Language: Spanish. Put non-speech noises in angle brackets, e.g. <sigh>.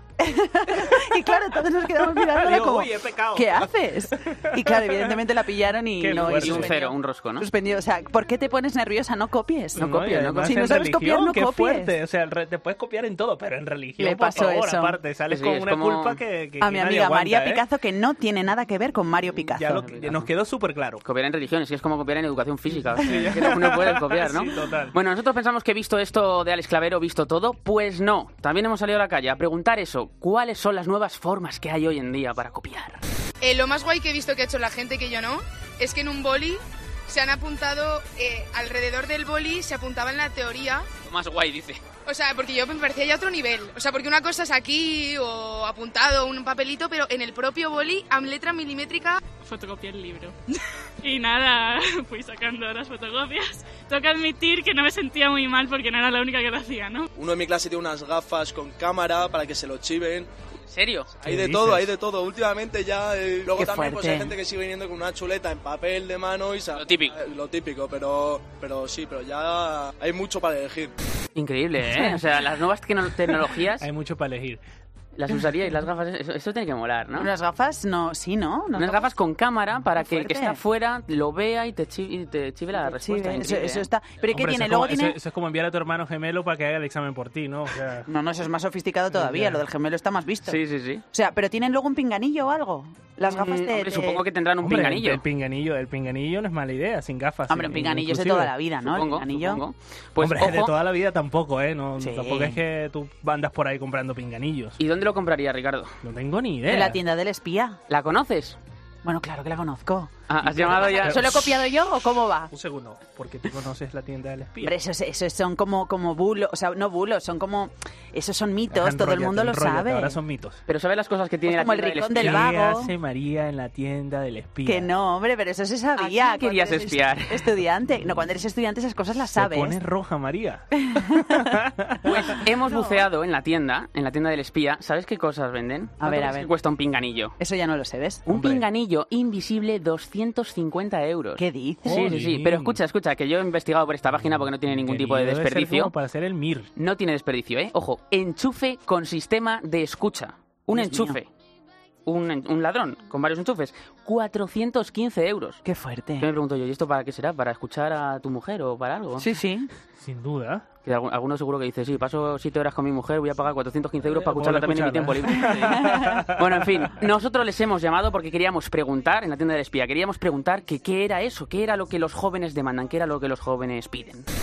<laughs> y claro, todos nos quedamos mirándola Digo, como, "Uy, he pecado". ¿qué haces? Y claro, evidentemente la pillaron y Qué no... fuerte. Y un suspendió. cero, un rosco, ¿no? Suspendido. O sea, ¿por qué te pones nerviosa? No copies. No copies, y no además copies. Si no en sabes copiar, religión, no qué copies. fuerte. O sea, en re- te puedes copiar en todo, pero en religión, Le por pasó favor, eso. aparte, sales Sí, con es una como- culpa que, que- a mi que nadie amiga aguanta, María ¿eh? Picazo que no tiene nada que ver con Mario Picazo. Ya lo que- nos quedó súper claro. Copiar en religión, si es como copiar en educación física. o sea, es que no, no puedes copiar, ¿no? <laughs> Sí, total. Bueno, nosotros pensamos que visto esto de Alex Clavero, visto todo, pues no. También hemos salido a la calle a preguntar eso. ¿Cuáles son las nuevas formas que hay hoy en día para copiar? Eh, lo más guay que he visto que ha hecho la gente que yo no es que en un boli se han apuntado eh, alrededor del boli, se apuntaban la teoría. Más guay, dice. O sea, porque yo me parecía ya otro nivel. O sea, porque una cosa es aquí o apuntado un papelito, pero en el propio boli, a letra milimétrica. fotocopié el libro. <laughs> Y nada, fui sacando las fotocopias. Tengo que admitir que no me sentía muy mal porque no era la única que lo hacía, ¿no? Uno de mi clase tiene unas gafas con cámara para que se lo chiven. ¿En serio? Hay de todo, hay de todo. Últimamente ya. eh, luego Qué también pues, fuerte. hay gente que sigue viniendo con una chuleta en papel de mano y Lo típico. Lo típico, pero, pero sí, pero ya hay mucho para elegir. Increíble, ¿eh? O sea, las nuevas tecno- tecnologías... Hay mucho para elegir. Las usaría y las gafas... Eso, eso tiene que molar, ¿no? Unas gafas, no, sí, ¿no? Unas gafas con cámara para que el fuerte. que está afuera lo vea y te, chi- y te chive la respuesta. chive, eso- increíble, eso ¿eh? está- Pero ¿qué Hombre, tiene? Eso es, Luego como, eso- tiene- eso es como enviar a tu hermano gemelo para que haga el examen por ti, ¿no? O sea, No, no, eso es más sofisticado todavía. Lo del gemelo está más visto. Sí, sí, sí. O sea, pero tienen luego un pinganillo o algo. Las Mm, Mm, gafas te- te- Hombre, El, el pinganillo, el pinganillo no es mala idea, sin gafas. Hombre, eh, un pinganillo es de inclusive. toda la vida, ¿no? El Supongo, pinganillo. supongo. Pues, Hombre, de ojo. toda la vida tampoco, ¿eh? No, no, Sí. Tampoco es que tú andas por ahí comprando pinganillos. ¿Y dónde lo compraría, Ricardo? No tengo ni idea. En la tienda del espía. ¿La conoces? Bueno, claro que la conozco. Ah, has ¿Qué llamado pasa? ya... ¿Eso lo he copiado yo o cómo va? Un segundo, porque tú conoces la tienda del espía. Hombre, esos, esos son como, como bulos, o sea, no bulos, son como... Esos son mitos, todo el Enróllate, mundo lo enróllate, sabe. Ahora son mitos. Pero ¿sabes las cosas que tiene Pues como el tienda rincón del espía? vago. ¿Qué hace María en la tienda del espía? Que no, hombre, pero eso se sabía. quién querías cuando eres espiar? Estudiante. No, cuando eres estudiante esas cosas las Se sabes. pone roja María. Hemos buceado en la tienda, en la tienda del espía. ¿Sabes qué cosas venden? A ver, a crees ver. que cuesta un pinganillo? Eso ya no lo sé, ¿ves? Un pinganillo invisible, 250 euros. ¿Qué dices? Sí, sí, sí. Jolín. Pero escucha, escucha, que yo he investigado por esta página porque no tiene ningún tipo de Debe ser desperdicio. como para hacer el MIR. No tiene desperdicio, ¿eh? Ojo, enchufe con sistema de escucha. Un Dios enchufe. Un, en- un ladrón con varios enchufes. 415 euros. Qué fuerte. Yo me pregunto yo, ¿y esto para qué será? ¿Para escuchar a tu mujer o para algo? Sí, sí. Sin duda. Que algu- alguno seguro que dice, sí, paso 7 horas con mi mujer, voy a pagar 415 euros para Por escucharla también en mi tiempo escucharla. libre. ¿eh? Sí. <laughs> bueno, en fin, nosotros les hemos llamado porque queríamos preguntar, en la tienda del espía, queríamos preguntar que qué era eso, qué era lo que los jóvenes demandan, qué era lo que los jóvenes piden.